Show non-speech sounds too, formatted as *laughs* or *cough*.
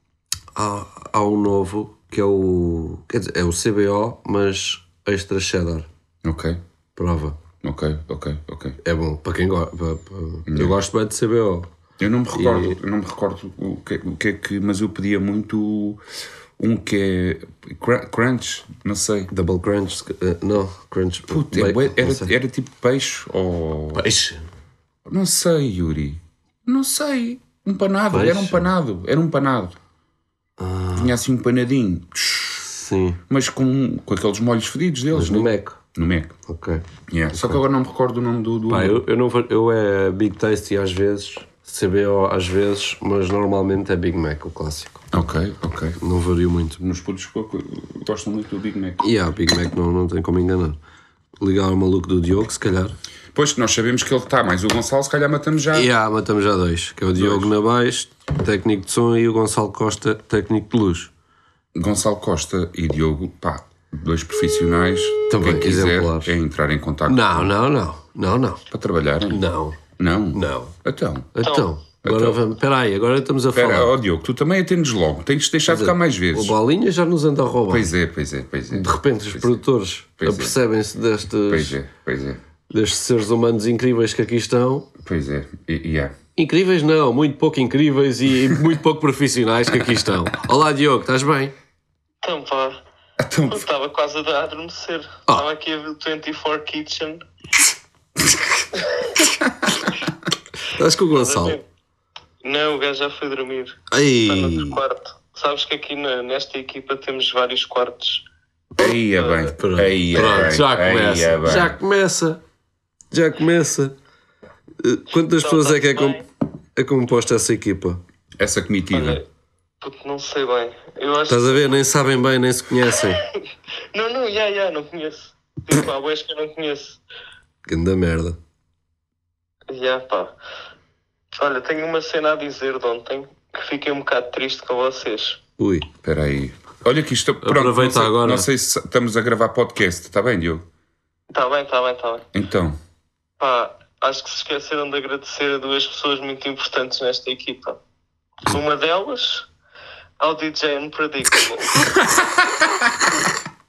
há, há um novo que é o. Quer dizer, é o CBO, mas extra cheddar. Ok, Prova. ok, ok, ok. É bom, para quem gosta. Eu gosto bem de CBO. Eu não me recordo, eu não me recordo o que, é- o que é que, mas eu pedia muito um que é cra- crunch, não sei. Double crunch. se ca- eh, não, crunch. Puta, bacon, é- não era, é sei. era tipo peixe ou. Peixe. Não sei, Yuri. Não sei. Um panado, Peixe. Ah. era um panado, era um panado. Tinha assim um panadinho, Sim. mas com, com aqueles molhos fedidos deles, Mas no né? Mac. no Mac. Ok. Yeah. Só que agora não me recordo o nome do. do- Pá, eu, eu, não, vou- eu é Big Tasty às vezes, CBO às vezes, mas normalmente é Big Mac, o clássico. Ok, ok. Não vario muito. Nos putos co- co- gostam muito do Big Mac. E há Big Mac, não, não tem como enganar. Ligar ao maluco do Diogo, se calhar. Pois que nós sabemos que ele está, mas o Gonçalo se calhar matamos já. E há, matamos já Ah. dois, que é o Diogo Nabais, técnico de som, e o Gonçalo Costa, técnico de luz. Gonçalo Costa e Diogo, pá, dois profissionais. Também, Quem quiser exemplares. é entrar em contato Não, não, não. Não, não. para trabalharem. Não. Não? Não. Então. Então, agora vamos. Espera aí, agora estamos a Espera, falar. ó Diogo, tu também atendes logo. Tens de deixar ficar mais O vezes. Bolinha já nos anda a roubar. Pois é, pois é, pois é. de repente, os produtores Pois é. apercebem-se Pois destes, é, pois é. destes seres humanos incríveis que aqui estão. Pois é. E, e é. Incríveis não, muito pouco incríveis e *laughs* muito pouco profissionais que aqui estão. Olá Diogo, estás bem? Então, pá. Então, Eu Estava quase a adormecer. Ah. Estava aqui a ver o 24 Kitchen. Estás com o Gonçalo? Não, o gajo já foi dormir. Está no Ei, outro quarto. Sabes que aqui na- nesta equipa temos vários quartos. aí é bem. pronto, Aí é pronto, bem. já começa. Aí é bem. já começa. Já começa. Eh, Quantas Então, pessoas é que é, está-se com- é composta essa equipa? Essa comitiva. Olha, puto, não sei bem. Eu acho Estás a ver? Nem sabem bem, nem se conhecem. Não, não, já, já, não conheço. Tipo, há boés que eu não conheço. Ganda merda. Já, pá. Olha, tenho uma cena a dizer de ontem que fiquei um bocado triste com vocês. Ui. Espera aí. Olha que isto. Pronto, Aproveita não sei- agora. Não sei se estamos a gravar podcast, está bem, Diogo? Tá bem, tá bem, tá bem. Então. Pá, acho que se esqueceram de agradecer a duas pessoas muito importantes nesta equipa. Uma delas ao DJ Unpredictable.